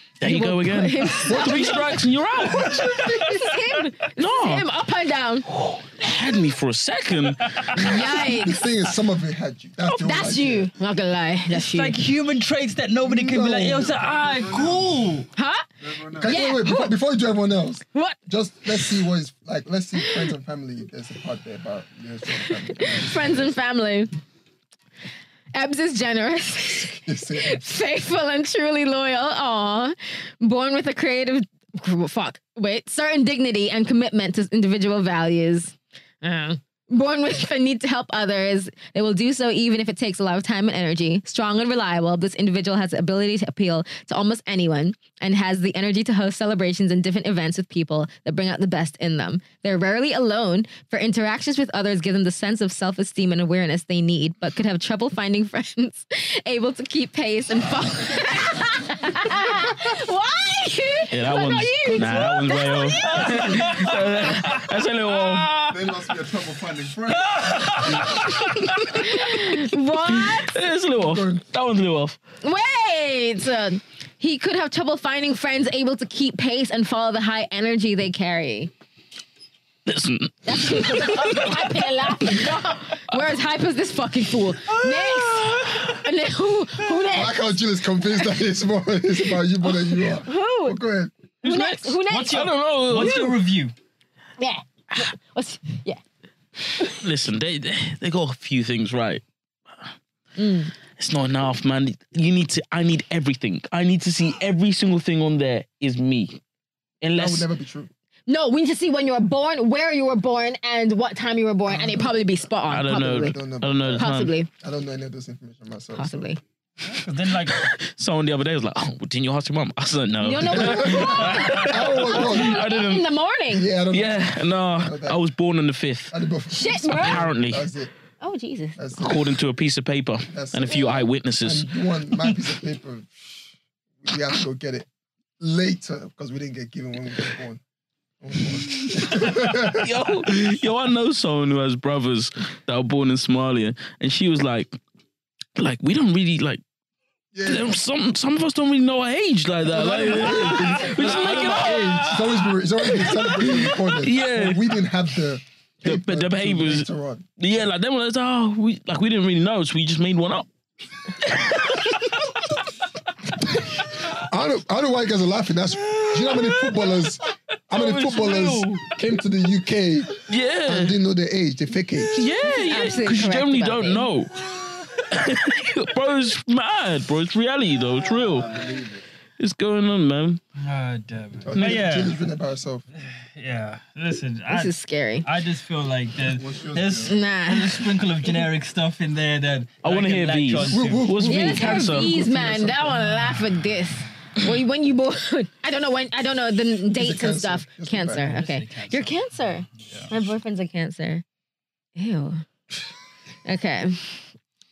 There you go again. Three strikes and you're out. this is him. This No. is him up and down. Had me for a second. The Yikes. thing is, some of it had you. That's, the whole That's idea. you. not gonna lie. That's you. Like human traits that nobody can be like, yo, it's like, ah, cool. huh? Can- Yeah, wait, wait, before, before you do everyone else, What? just let's see what is like. Let's see friends and family. There's a part there about Leo's friends and family. friends and family. Ebbs is generous, It's, uh, faithful, and truly loyal. Aw. Born with a creative, fuck, wait, certain dignity and commitment to individual values. Uh, Born with a need to help others, they will do so even if it takes a lot of time and energy. Strong and reliable, this individual has the ability to appeal to almost anyone and has the energy to host celebrations and different events with people that bring out the best in them. They're rarely alone, for interactions with others give them the sense of self esteem and awareness they need, but could have trouble finding friends able to keep pace and follow. Why? Yeah, Why that one's not you? Nah, that one's way off. That's a little off. They must be a trouble finding friends. What? It's a little off. That one's a little off. Wait! He could have trouble finding friends able to keep pace and follow the high energy they carry. Listen, Hyper laughing. Where is hyper is this fucking fool? Next! And then who, who I like next? how Jill is convinced that it's more it's about you more than you are. Who? But go ahead. Who next? Who what's next? I don't know. What's your review? Yeah. What's, yeah. listen, they, they they got a few things right. It's not enough, man. You need to. I need everything. I need to see every single thing on there is me. That would Unless never be true. No, we need to see when you were born, where you were born, and what time you were born, and it'd probably be spot on. I don't know. probably. I don't know. the time. Possibly. I don't know any of this information myself. so- Possibly. Because then, like, Someone the other day was like, "Oh, well, didn't you ask your mum?" I said, "No." You don't know when you were born? Oh, well, well, I In didn't. the morning. yeah, I don't Yeah, no. I was born on the fifth, know. I don't Shit, bro. apparently, That's it. Oh, Jesus. That's it. according to a piece of paper That's and a it. few eyewitnesses. And one, my piece of paper, we have to go get it later because we didn't get given when we were born. Oh, When we were born. yo, yo, I know someone who has brothers that were born in Somalia, and she was like, like we don't really like. Yeah. Some some of us don't really know our age like that. Like, we just make it up. It's always been, it's already been celebrated and recorded. Yeah. But we didn't have the The- paper the to papers. later on. Yeah, like they were like, oh, we like we didn't really know, so we just made one up. I don't, I don't know why you guys are laughing. That's do you know how many footballers, how many That was footballers real. came to the UK Yeah, and didn't know their age, their fake age. yeah, yeah, Oh, absolutely because you correct generally about don't me. know. bro, it's mad, bro. It's reality, though. It's real. It's going on, man. Ah, damn it. Jill- But yeah, Jill is written about herself. yeah. Listen, This I, is scary. I just feel like there's, What's yours, there's Nah. a sprinkle of generic stuff in there that I want to can hear latch V's. onto. Woo, woo. What's Yeah, V? let's hear Cancer. V's, man. That one laugh at this. When you, when you born, I don't know when. I don't know the dates and cancer. stuff. Just Cancer. back. Okay, Just say you're cancer. Yeah. My boyfriend's a cancer. Ew. Okay.